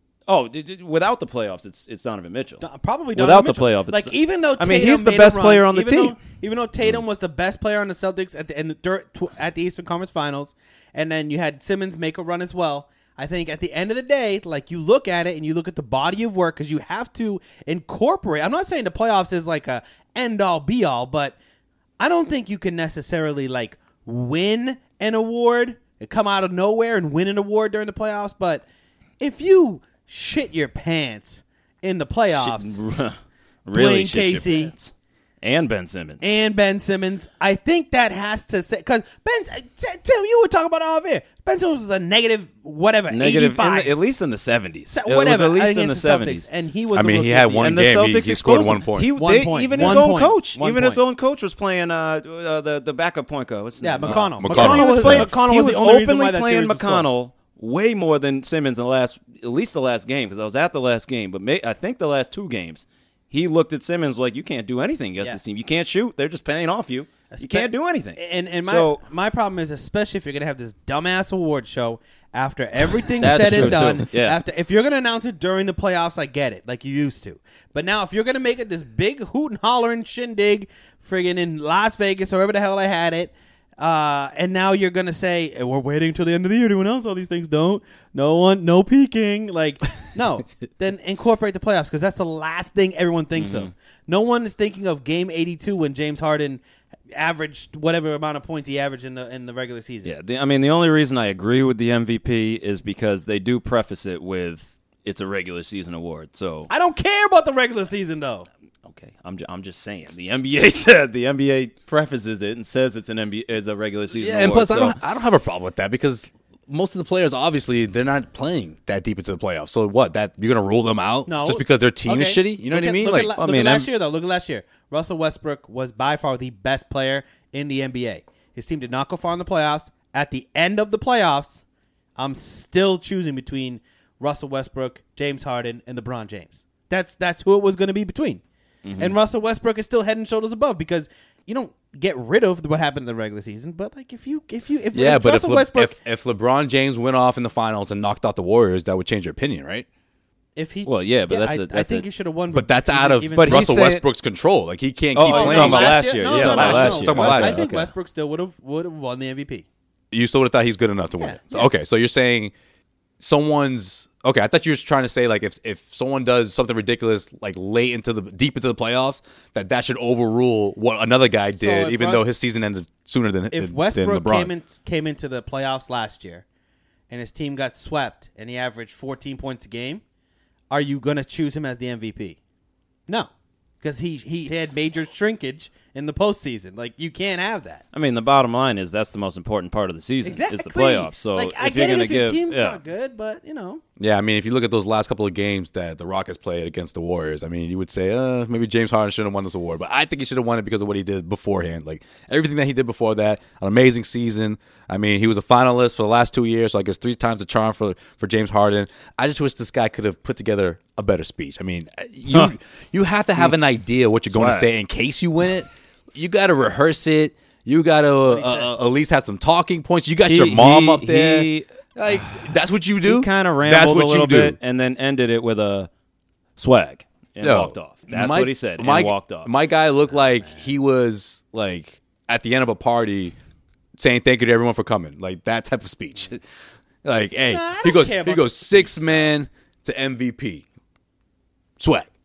oh, d- d- without the playoffs, it's it's Donovan Mitchell. Don- Probably Without Donovan the Mitchell. playoff, it's- Like even though I mean, Tatum he's the made a best player run, on the even though- team. even though Tatum was the best player on the Celtics at the end dur- tw- at the Eastern Conference Finals, and then you had Simmons make a run as well. I think at the end of the day, like you look at it and you look at the body of work because you have to incorporate. I'm not saying the playoffs is like a end all be all, but I don't think you can necessarily like win an award, come out of nowhere and win an award during the playoffs. But if you shit your pants in the playoffs, really, Dwayne shit your Casey. pants. and Ben Simmons. and Ben Simmons. I think that has to say because Ben uh, T- Tim, you were talking about all of it. Ben Simmons was a negative whatever, negative in the- 85, at least in the 70s. se- it was whatever, at least in the against 70s. Celtics, and he was. I the mean, he rookie of had the one year. game. he- he scored exposed one him. point. He- One they- point. Even One his own point. coach. One even his point. own coach was playing uh, uh, the the backup point guard. What's his Yeah, name? McConnell. McConnell. he McConnell Uh, was, was- playing, McConnell he was the was only reason openly why that playing series was close. McConnell way more than Simmons in the last, at least the last game, because I was at the last game, but may, I think the last two games. He looked at Simmons like, "You can't do anything against Yeah. this team. You can't shoot. They're just paying off you. You Espe- can't do anything." And and my so, my problem is especially if you're gonna have this dumbass award show after everything's That's said true, and done. too. Yeah. After if you're gonna announce it during the playoffs, I get it, like you used to. But now if you're gonna make it this big hoot and hollering shindig, friggin' in Las Vegas or wherever the hell I had it. Uh, and now you're gonna say "Eh, we're waiting till the end of the year to announce all these things. Don't no one no peeking like no. then incorporate the playoffs because that's the last thing everyone thinks of. No one is thinking of Game 82 when James Harden averaged whatever amount of points he averaged in the in the regular season. Yeah, the, I mean, the only reason I agree with the MVP is because they do preface it with it's a regular season award. So I don't care about the regular season though. okay, I'm ju- I'm just saying the NBA said the NBA prefaces it and says it's an NBA is a regular season. Yeah, and award, plus, I, so- don't, I don't have a problem with that because most of the players, obviously, they're not playing that deep into the playoffs. So what? That you're gonna rule them out No, just because their team is Okay. shitty? You know Look what at- I mean? Look, Like, at, la- I look at mean, last I'm- year though. Look at last year. Russell Westbrook was by far the best player in the NBA. His team did not go far in the playoffs. At the end of the playoffs, I'm still choosing between Russell Westbrook, James Harden, and LeBron James. That's that's who it was going to be between. Mm-hmm. And Russell Westbrook is still head and shoulders above because you don't get rid of what happened in the regular season, but like if you if you if Yeah, if but if, Russell Le- Westbrook if if LeBron James went off in the finals and knocked out the Warriors, that would change your opinion, right? if he Well, yeah, but that's a- I I that's a- think you should have won, But that's even- out of even- But he Russell said- Westbrook's control. Like he can't Oh, keep oh, you're playing. talking about last year. No, Yeah, no, no, last no, no. year. Talking about last I year. think Okay. Westbrook still would have would have won the MVP. you still would have thought he's good enough to win Yeah, it. So, yes. Okay, so you're saying someone's okay. I thought you were trying to say like if if someone does something ridiculous like late into the deep into the playoffs, that that should overrule what another guy So did, if even though Rus- his season ended sooner than If than Westbrook LeBron. came in, came into the playoffs last year, and his team got swept, and he averaged 14 points a game, are you going to choose him as the MVP? No, because he he had major shrinkage in the postseason. Like you can't have that. I mean, the bottom line is that's the most important part of the season is the playoffs. So like, if I you're get gonna it if your give, team's yeah. not good, but you know, Yeah, I mean, if you look at those last couple of games that the Rockets played against the Warriors, I mean, you would say, uh, maybe James Harden shouldn't have won this award, but I think he should have won it because of what he did beforehand. Like everything that he did before that, an amazing season. I mean, he was a finalist for the last two years, so I guess three times the charm for for James Harden. I just wish this guy could have put together a better speech. I mean, you you have to have an idea what you're going to Swag. say in case you win it. You got to rehearse it. You got to uh, uh, at least have some talking points. You got He- your mom he- up there. he- like that's what you do. He kind of That's rambled what a you little do. bit and then ended it with a swag and Yo, walked off. That's my- what he said. my- and walked off. My guy looked like he was like at the end of a party saying thank you to everyone for coming. Like that type of speech. like, hey, Nah, I he don't goes care he about goes six man to MVP. Swag.